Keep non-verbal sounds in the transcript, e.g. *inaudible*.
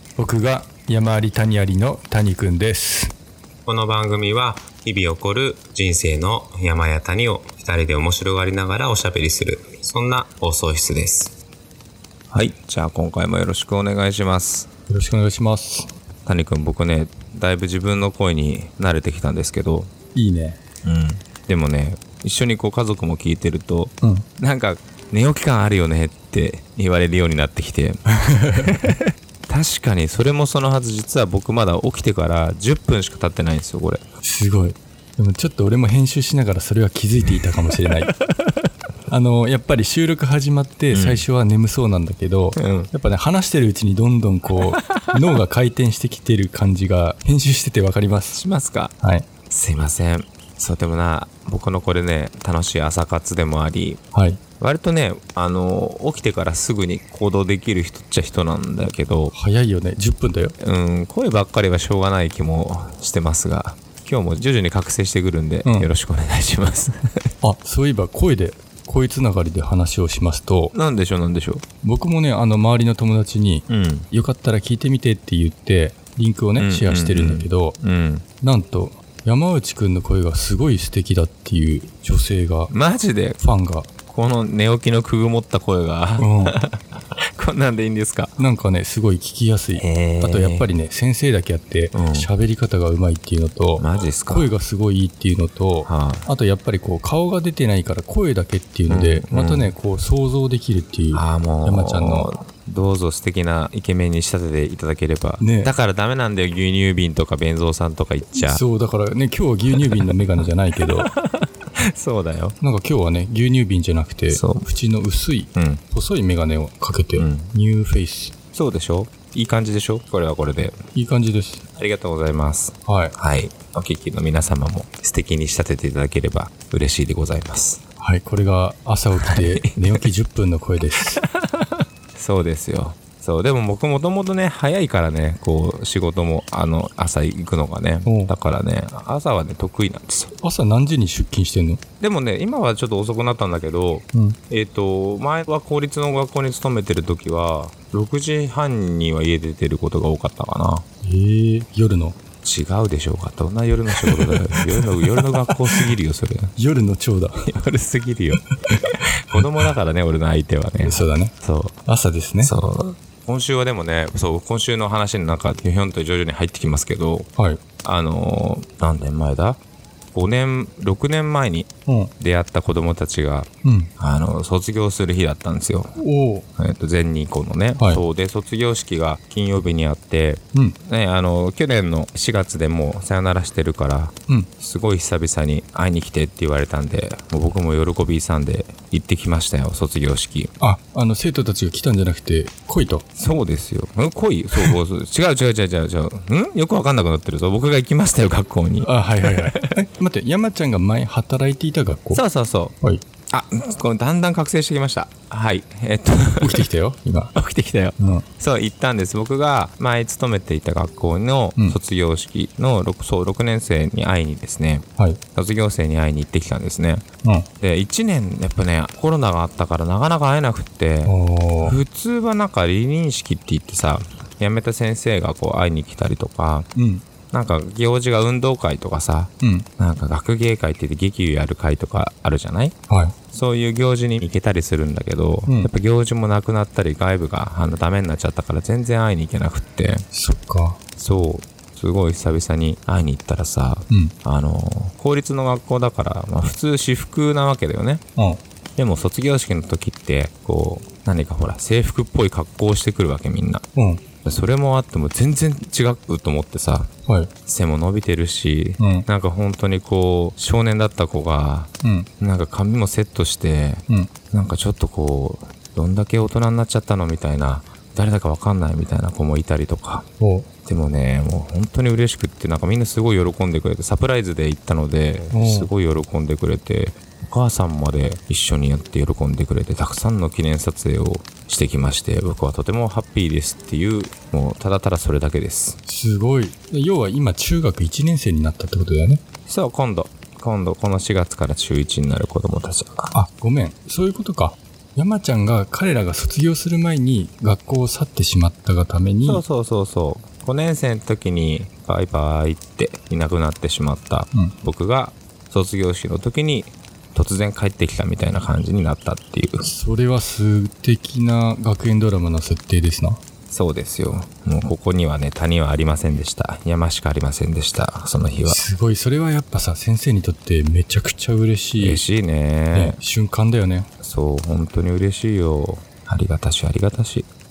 僕が山あり谷ありの谷くんですこの番組は日々起こる人生の山や谷を二人で面白がりながらおしゃべりする、そんな放送室です。はい。じゃあ今回もよろしくお願いします。よろしくお願いします谷くん僕ね、だいぶ自分の声に慣れてきたんですけど、いいねうん。でもね、一緒にこう家族も聞いてると、うんなんか寝起き感あるよねって言われるようになってきて確かにそれもそのはず実は僕まだ起きてから10分しか経ってないんですよこれすごいでもちょっと俺も編集しながらそれは気づいていたかもし *laughs* れないあのやっぱり収録始まって最初は眠そうなんだけど、うんやっぱね話してるうちにどんどんこ *laughs* う脳が回転してきてる感じが編集しててわかりますしますかはいすいませんそうでもな僕のこれね楽しい朝活でもありはい割とねあの起きてからすぐに行動できる人っちゃ人なんだけど早いよね10分だようん声ばっかりはしょうがない気もしてますが今日も徐々に覚醒してくるんで、うんよろしくお願いしますあそういえば声で声つながりで話をします *laughs* となんでしょうなんでしょ僕もねあの周りの友達にううんよかったら聞いてみてって言ってリンクをうんねシェアしてるんだけど、うんなんと山内くんの声がすごい素敵だっていう女性がフマジでァンが、この寝起きのくぐもった声がう *laughs* こんなんでいいんですかん、なんかねすごい聞きやすいへーあとやっぱりね先生だけあってうん喋、り方がうまいっていうのとマジっすか声がすごいいいっていうのとはあとやっぱりこう顔が出てないから声だけっていうので、うんうんまたねこう想像できるっていうあ、ああもう山ちゃんのどうぞ素敵なイケメンに仕立てていただければ、ねだからダメなんだよ牛乳瓶とか弁蔵さんとか言っちゃそそうだからね今日は牛乳瓶のメガネじゃないけ *laughs* どなんかうだよ今日はね牛乳瓶じゃなくてそう縁の薄いうん細い眼鏡をかけて、うんニューフェイスそうでしょいい感じでしょこれはこれでいい感じですありがとうございますはいはいお聞きの皆様も素敵に仕立てていただければ嬉しいでございますはいこれが朝起きて *laughs* 寝起き10分の声ですそうですよそうでも僕もともとね早いからねこう仕事もあの朝行くのがねおうだからね朝はね得意なんですよ *laughs* 朝何時に出勤してんのでもね今はちょっと遅くなったんだけどうんえっ、と前は公立の学校に勤めてる時は6時半には家出てることが多かったかなえー、夜の違うでしょうかどんな夜の仕事だよ夜の夜の学校すぎるよそれ夜の長だ夜すぎるよ *laughs* 子供だからね俺の相手はねそうだねそう朝ですねそう今週はでもねそう今週の話の中ひょんと徐々に入ってきますけどはいあのー何年前だ5年6年前にうん出会った子供たちがうんあの卒業する日だったんですよ、おおえっと全日空のね、はいそうで卒業式が金曜日にあって、うんね、あの去年の4月でもうさよならしてるからうんすごい久々に会いに来てって言われたんでもう僕も喜びさんで行ってきましたよ卒業式ああの生徒たちが来たんじゃなくて来いとそうですよ。ん恋そうそうそう。違う違う違う違う違う。んよくわかんなくなってるぞ。僕が行きましたよ、学校に。あはいはいはい *laughs* え待って山ちゃんが前働いていた学校そうそうそう。はいあ、このだんだん覚醒してきました。はい。えっと、 *laughs* 起きてきたよ今起きてきたよ。うんそう、行ったんです。僕が前勤めていた学校のうん卒業式の 6,、そう6年生に会いにですね、はい卒業生に会いに行ってきたんですね。うんで、1年、やっぱね、コロナがあったからなかなか会えなくって、おー普通はなんか離任式って言ってさ、辞めた先生がこう会いに来たりとか、うんなんか行事が運動会とかさ、うんなんか学芸会って言って劇やる会とかあるじゃないはいそういう行事に行けたりするんだけど、うんやっぱ行事もなくなったり外部があのダメになっちゃったから全然会いに行けなくって、そっかそう、すごい久々に会いに行ったらさ、うんあの、公立の学校だから、まあ普通私服なわけだよね。うんでも卒業式の時って、こう、何かほら制服っぽい格好をしてくるわけみんな。うんそれもあっても全然違うと思ってさ、はい背も伸びてるし、うんなんか本当にこう少年だった子がうんなんか髪もセットしてうんなんかちょっとこうどんだけ大人になっちゃったのみたいな誰だかわかんないみたいな子もいたりとかおうでもねもう本当に嬉しくってなんかみんなすごい喜んでくれてサプライズで行ったのでおすごい喜んでくれてお母さんまで一緒にやって喜んでくれてたくさんの記念撮影をしてきまして僕はとてもハッピーですっていうもうただただそれだけですすごい要は今中学1年生になったってことだよねそう今度今度この4月から中1になる子供たちだから。あ、ごめん。そういうことか。山ちゃんが彼らが卒業する前に学校を去ってしまったがために、そうそうそうそう。5年生の時にバイバイっていなくなってしまった、うん僕が卒業式の時に突然帰ってきたみたいな感じになったっていう。それは素敵な学園ドラマの設定ですな。そうですよ。もうここにはね、谷はありませんでした。山しかありませんでした。その日は。すごい。それはやっぱさ、先生にとってめちゃくちゃ嬉しい嬉、しいねね、。瞬間だよね。そう、本当に嬉しいよ。ありがたし、ありがたし。